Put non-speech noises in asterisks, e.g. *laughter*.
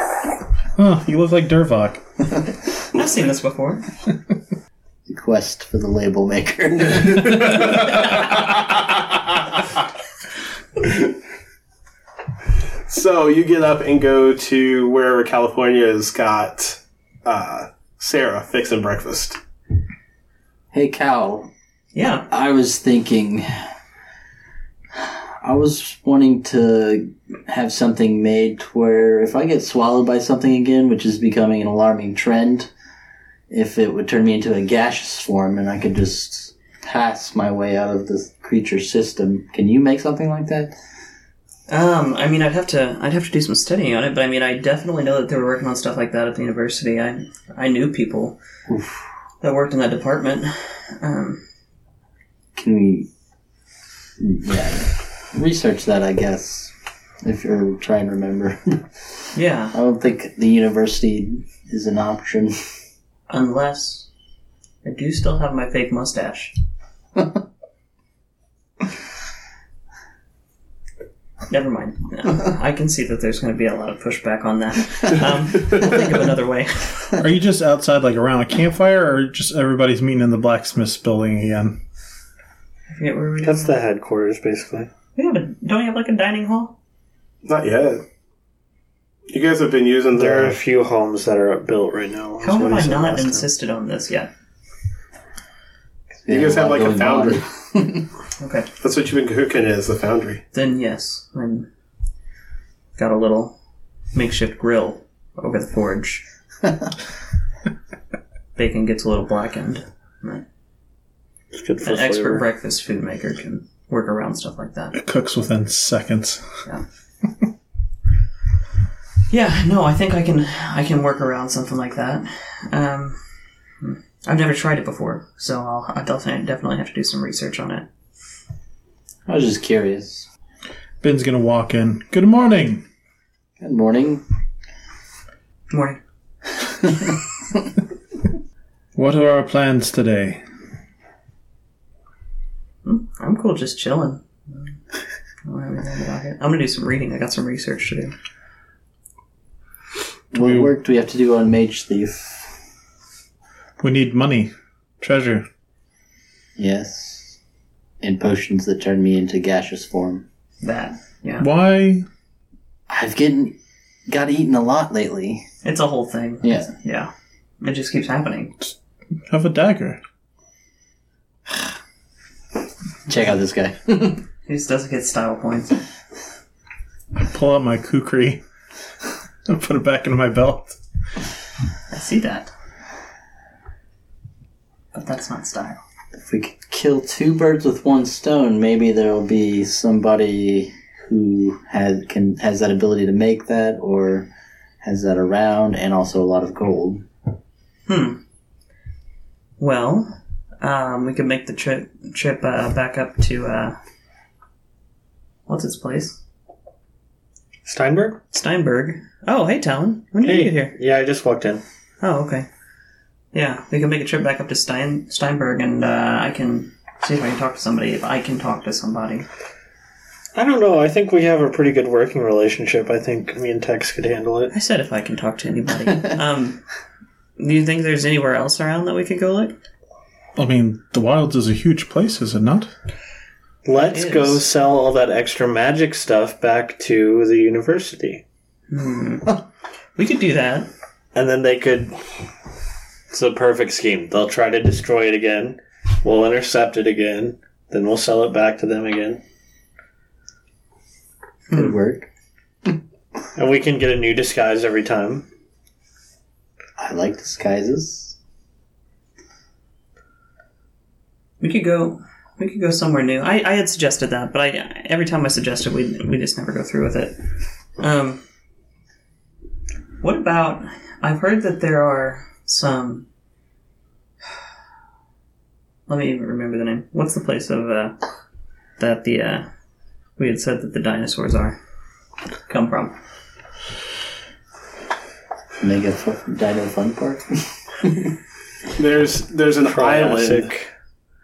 Huh, you look like Durvok. I've seen this before. The quest for the label maker. *laughs* So you get up and go to wherever California's got uh, Sarah fixing breakfast. Hey, Cal, Yeah. I was thinking. I was wanting to have something made to where if I get swallowed by something again, which is becoming an alarming trend, if it would turn me into a gaseous form and I could just pass my way out of this creature system. Can you make something like that? Um, I mean, I'd have to, I'd have to do some studying on it, but I mean, I definitely know that they were working on stuff like that at the university. I, I knew people that worked in that department. Um, Can we? Yeah, research that, I guess. If you're trying to remember, *laughs* yeah. I don't think the university is an option. Unless I do still have my *laughs* fake mustache. Never mind. No, I can see that there's going to be a lot of pushback on that. Um, I'll think of another way. Are you just outside, like around a campfire, or just everybody's meeting in the blacksmith's building again? I forget where we That's the headquarters, basically. We have a, don't we have like a dining hall? Not yet. You guys have been using There are a their. few homes that are built right now. How is what he have I said not last time. insisted on this yet? You guys have like a Going foundry. on. Okay. That's what you've been cooking is the foundry. Then yes, I'm got a little makeshift grill over the forge. *laughs* Bacon gets a little blackened. Right. It's good for an expert flavor. breakfast food maker can work around stuff like that. Cooks within seconds. Yeah, no, I think I can I can work around something like that. Um, I've never tried it before, so I'll, I'll definitely definitely have to do some research on it. I was just curious. Ben's gonna walk in. Good morning. Good morning. Morning. What are our plans today? I'm cool, just chilling. Mm. I don't have anything about it. I'm gonna do some reading. I got some research to do. What We- work do we have to do on Mage Thief? We need money, treasure. Yes. And potions that turn me into gaseous form. That yeah, Why? I've getting got eaten a lot lately. it's a whole thing. Yeah. Yeah, it just keeps happening. Have a dagger. Check out this guy. *laughs* He just doesn't get style points. Pull out my kukri *laughs* and put it back into my belt. I see that, but that's not style. if we could kill two birds with one stone, maybe there'll be somebody who has can has that ability to make that or has that around and also a lot of gold. Hmm. Well, um, we could make the trip trip uh, back up to uh, what's its place? Steinberg? Steinberg. Oh, hey, Talon. When did you get here? Yeah, I just walked in. Oh, okay. Yeah, we can make a trip back up to Stein Steinberg, and uh, I can see if I can talk to somebody. If I can talk to somebody. I don't know. I think we have a pretty good working relationship. I think me and Tex could handle it. I said if I can talk to anybody. um, do you think there's anywhere else around that we could go look? I mean, the wilds is a huge place, is it not? Let's It go is. sell all that extra magic stuff back to the university. We could do that. And then they could. It's a perfect scheme. They'll try to destroy it again. We'll intercept it again. Then we'll sell it back to them again. Good work. And we can get a new disguise every time. I like disguises. We could go. We could go somewhere new. I, I had suggested that, but I every time I suggested, we we just never go through with it. Um, what about? I've heard that there are some. Let me remember the name. What's the place of uh, that the uh, we had said that the dinosaurs are come from? Mega fu- Dino Fun Park. There's there's an island. Triassic.